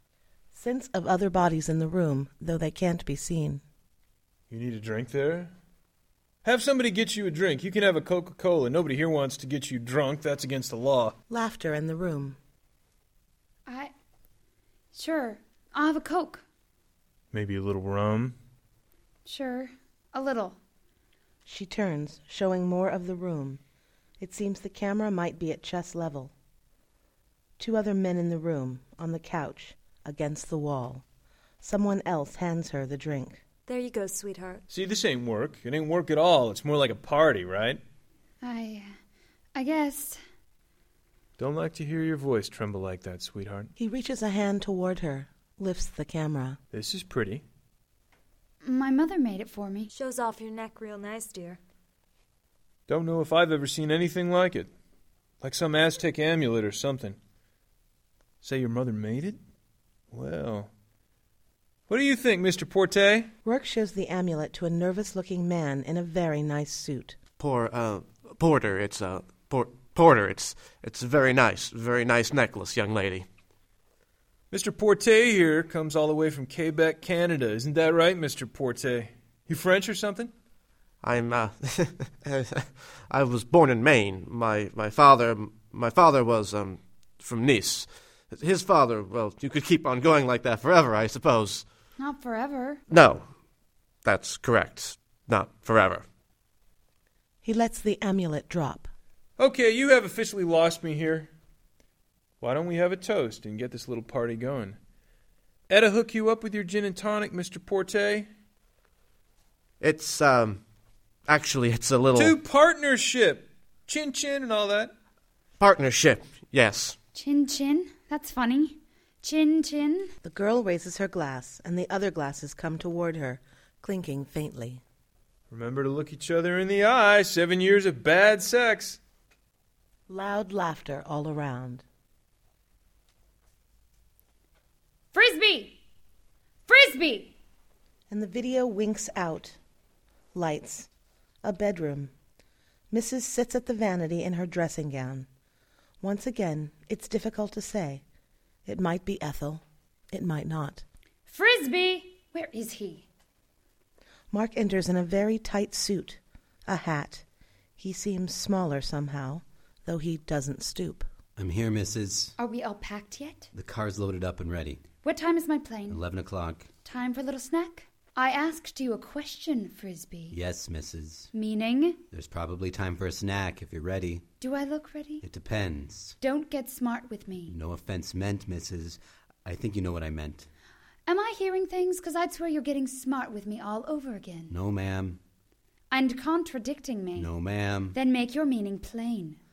Sense of other bodies in the room, though they can't be seen. You need a drink there? Have somebody get you a drink. You can have a Coca Cola. Nobody here wants to get you drunk. That's against the law. Laughter in the room. I. Sure. I'll have a Coke. Maybe a little rum. Sure. A little. She turns, showing more of the room. It seems the camera might be at chest level. Two other men in the room, on the couch, against the wall. Someone else hands her the drink. There you go, sweetheart. See, this ain't work. It ain't work at all. It's more like a party, right? I. I guess. Don't like to hear your voice tremble like that, sweetheart. He reaches a hand toward her, lifts the camera. This is pretty. My mother made it for me. Shows off your neck real nice, dear. Don't know if I've ever seen anything like it. Like some Aztec amulet or something. Say your mother made it? Well. What do you think, Mr. Porte? Rourke shows the amulet to a nervous looking man in a very nice suit. Por, uh, Porter, it's, uh, por, Porter, it's, it's very nice, very nice necklace, young lady. Mr. Porte here comes all the way from Quebec, Canada. Isn't that right, Mr. Porte? You French or something? I'm, uh, I was born in Maine. My, my father, my father was, um, from Nice. His father, well, you could keep on going like that forever, I suppose. Not forever. No, that's correct. Not forever. He lets the amulet drop. Okay, you have officially lost me here. Why don't we have a toast and get this little party going? Etta hook you up with your gin and tonic, Mr. Porte? It's, um, actually, it's a little To partnership! Chin chin and all that. partnership, yes. Chin chin. That's funny. Chin chin. The girl raises her glass, and the other glasses come toward her, clinking faintly. Remember to look each other in the eye. Seven years of bad sex. Loud laughter all around. Frisbee! Frisbee! be. And the video winks out. Lights. A bedroom. Mrs. sits at the vanity in her dressing gown. Once again, it's difficult to say. It might be Ethel. It might not. Frisbee! Where is he? Mark enters in a very tight suit, a hat. He seems smaller somehow, though he doesn't stoop. I'm here, Mrs. Are we all packed yet? The car's loaded up and ready. What time is my plane? 11 o'clock. Time for a little snack? I asked you a question, Frisbee. Yes, Mrs. Meaning, There's probably time for a snack if you're ready. do I look ready? It depends. Don't get smart with me. No offense meant, Mrs. I think you know what I meant. Am I hearing things? Because I'd swear you're getting smart with me all over again. No, ma'am. And contradicting me. No, ma'am. Then make your meaning plain.